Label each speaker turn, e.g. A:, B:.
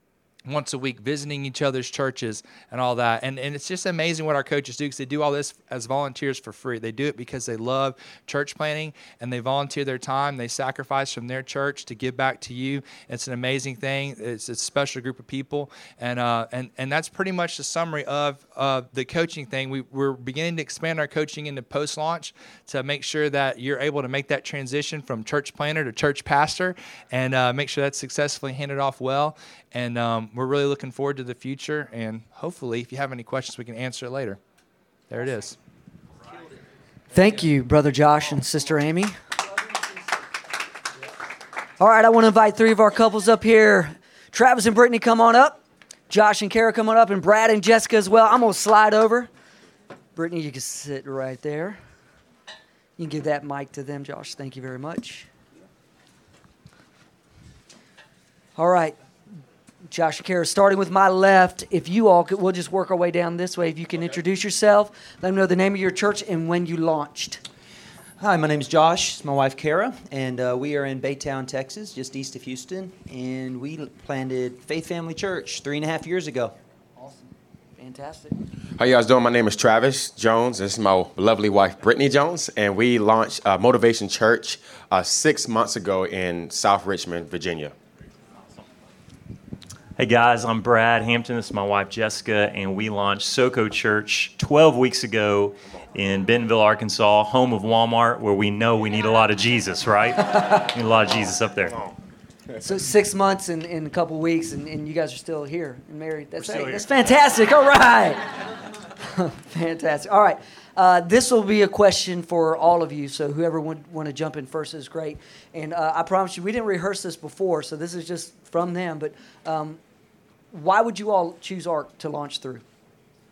A: once a week visiting each other's churches and all that. And and it's just amazing what our coaches do because they do all this as volunteers for free. They do it because they love church planting and they volunteer their time. They sacrifice from their church to give back to you. It's an amazing thing. It's a special group of people. And uh and and that's pretty much the summary of uh, the coaching thing. We, we're beginning to expand our coaching into post launch to make sure that you're able to make that transition from church planter to church pastor and uh, make sure that's successfully handed off well. And um, we're really looking forward to the future. And hopefully, if you have any questions, we can answer it later. There it is.
B: Thank you, Brother Josh and Sister Amy. All right, I want to invite three of our couples up here. Travis and Brittany, come on up. Josh and Kara, come on up. And Brad and Jessica as well. I'm going to slide over. Brittany, you can sit right there. You can give that mic to them, Josh. Thank you very much. All right. Josh and Kara, starting with my left, if you all could, we'll just work our way down this way. If you can introduce yourself, let them know the name of your church and when you launched.
C: Hi, my name is Josh. It's my wife Kara, and uh, we are in Baytown, Texas, just east of Houston. And we planted Faith Family Church three and a half years ago.
B: Awesome, fantastic.
D: How you guys doing? My name is Travis Jones. This is my lovely wife Brittany Jones, and we launched uh, Motivation Church uh, six months ago in South Richmond, Virginia.
E: Hey guys, I'm Brad Hampton. This is my wife Jessica, and we launched SoCo Church 12 weeks ago in Bentonville, Arkansas, home of Walmart, where we know we need a lot of Jesus, right? we need a lot of Jesus up there.
B: So six months and in a couple weeks, and, and you guys are still here and married. That's
E: here.
B: that's fantastic. All right, fantastic. All right, uh, this will be a question for all of you. So whoever would want to jump in first is great. And uh, I promise you, we didn't rehearse this before, so this is just from them. But um, why would you all choose ARC to launch through?